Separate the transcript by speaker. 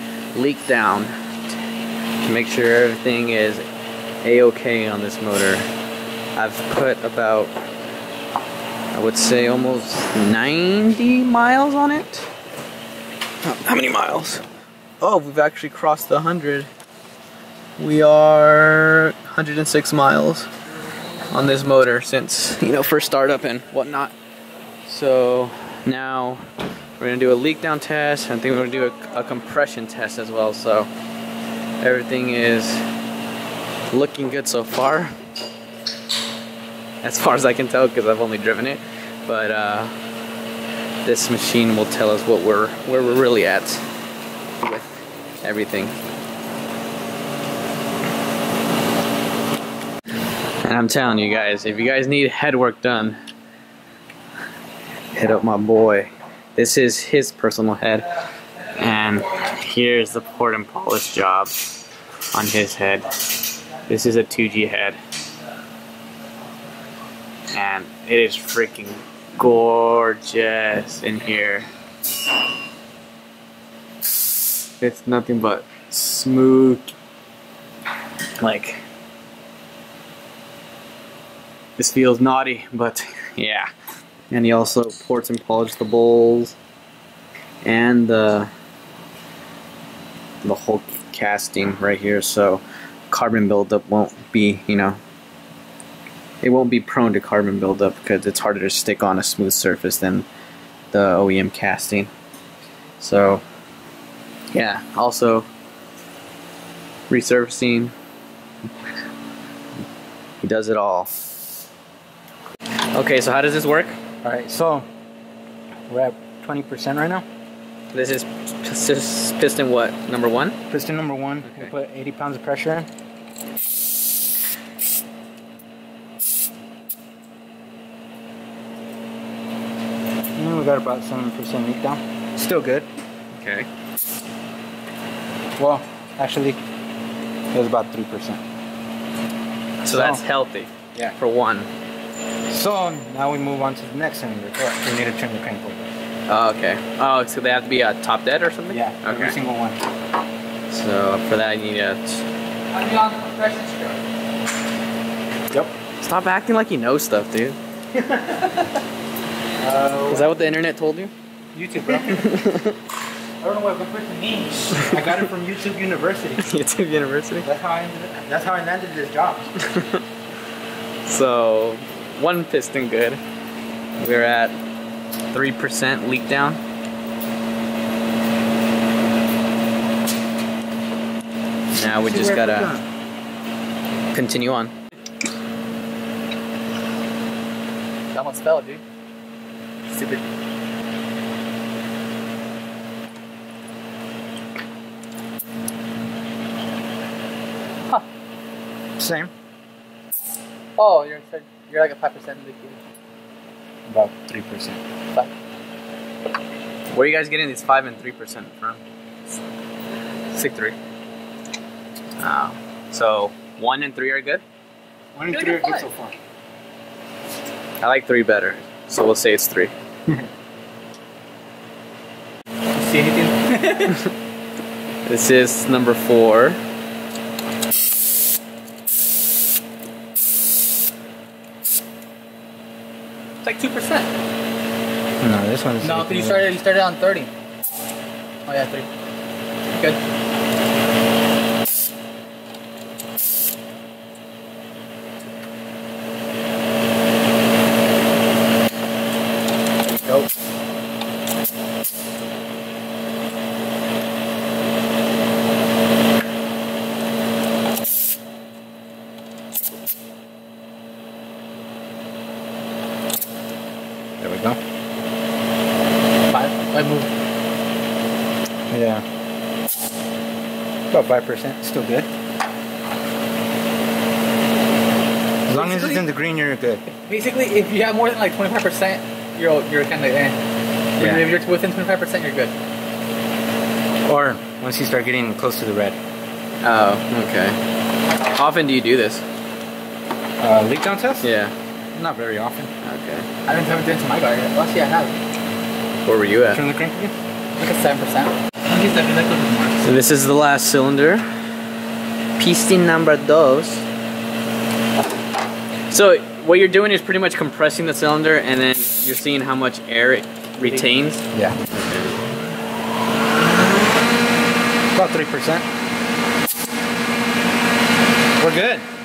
Speaker 1: leak down to make sure everything is a-okay on this motor. I've put about, I would say almost 90 miles on it. How many miles? Oh, we've actually crossed the 100. We are 106 miles on this motor since you know first startup and whatnot. So now we're gonna do a leak down test. I think we're gonna do a, a compression test as well. So everything is looking good so far, as far as I can tell because I've only driven it. But uh, this machine will tell us what we're where we're really at with everything. And I'm telling you guys, if you guys need head work done, hit up my boy. This is his personal head. And here's the port and polish job on his head. This is a 2G head. And it is freaking gorgeous in here. It's nothing but smooth, like this feels naughty, but yeah. And he also ports and polished the bowls and the the whole casting right here, so carbon buildup won't be, you know, it won't be prone to carbon buildup because it's harder to stick on a smooth surface than the OEM casting. So, yeah, also resurfacing. He does it all. Okay, so how does this work?
Speaker 2: All right, so we're at 20% right now.
Speaker 1: This is pis- piston what? Number one?
Speaker 2: Piston number one, we put 80 pounds of pressure in. And we got about 7% leak down. Still good.
Speaker 1: Okay.
Speaker 2: Well, actually, it was about 3%.
Speaker 1: So that's oh. healthy.
Speaker 2: Yeah.
Speaker 1: For one.
Speaker 2: So now we move on to the next cylinder. We need to turn the crank over.
Speaker 1: Oh, okay. Oh, so they have to be a top dead or something?
Speaker 2: Yeah, every
Speaker 1: Okay.
Speaker 2: single one.
Speaker 1: So for that you need a.
Speaker 3: I'll be on the compression screw.
Speaker 2: Yep.
Speaker 1: Stop acting like you know stuff, dude.
Speaker 2: Uh,
Speaker 1: Is that what the internet told you?
Speaker 2: YouTube, bro. I don't know what compression means. I got it from YouTube University.
Speaker 1: YouTube University.
Speaker 2: That's how I ended it. That's how I landed this job.
Speaker 1: So one piston good. We're at three percent leak down. Now we just gotta continue on. That one's fell, dude. Stupid. Huh.
Speaker 2: Same.
Speaker 3: Oh, you're you're like a five percent liquid.
Speaker 2: About three percent.
Speaker 1: Where are you guys getting these five and three percent from? Six three. Oh, so one and three are good.
Speaker 2: One and three are good so far.
Speaker 1: I like three better, so we'll say it's three.
Speaker 3: See anything?
Speaker 1: This is number four.
Speaker 3: Like two percent.
Speaker 2: No, this one's.
Speaker 3: No, because you started you started on thirty. Oh yeah, three. Good.
Speaker 2: We.
Speaker 3: Five. I moved.
Speaker 2: Yeah. About five percent. Still good. As long as it's in the green, you're good.
Speaker 3: Basically, if you have more than like twenty five percent, you're you're kind of eh.
Speaker 2: Yeah.
Speaker 3: If you're within twenty five percent, you're good.
Speaker 2: Or once you start getting close to the red.
Speaker 1: Oh, okay. How often do you do this?
Speaker 2: Uh, leak down test?
Speaker 1: Yeah.
Speaker 2: Not very often.
Speaker 1: Okay.
Speaker 3: I didn't have it into my car yet. Well, actually, I have.
Speaker 1: Where were you at?
Speaker 2: Turn the crank again.
Speaker 3: Look at seven percent. Like like.
Speaker 1: So this is the last cylinder. Piston number dos. So what you're doing is pretty much compressing the cylinder and then you're seeing how much air it retains.
Speaker 2: Yeah. About three percent. We're good.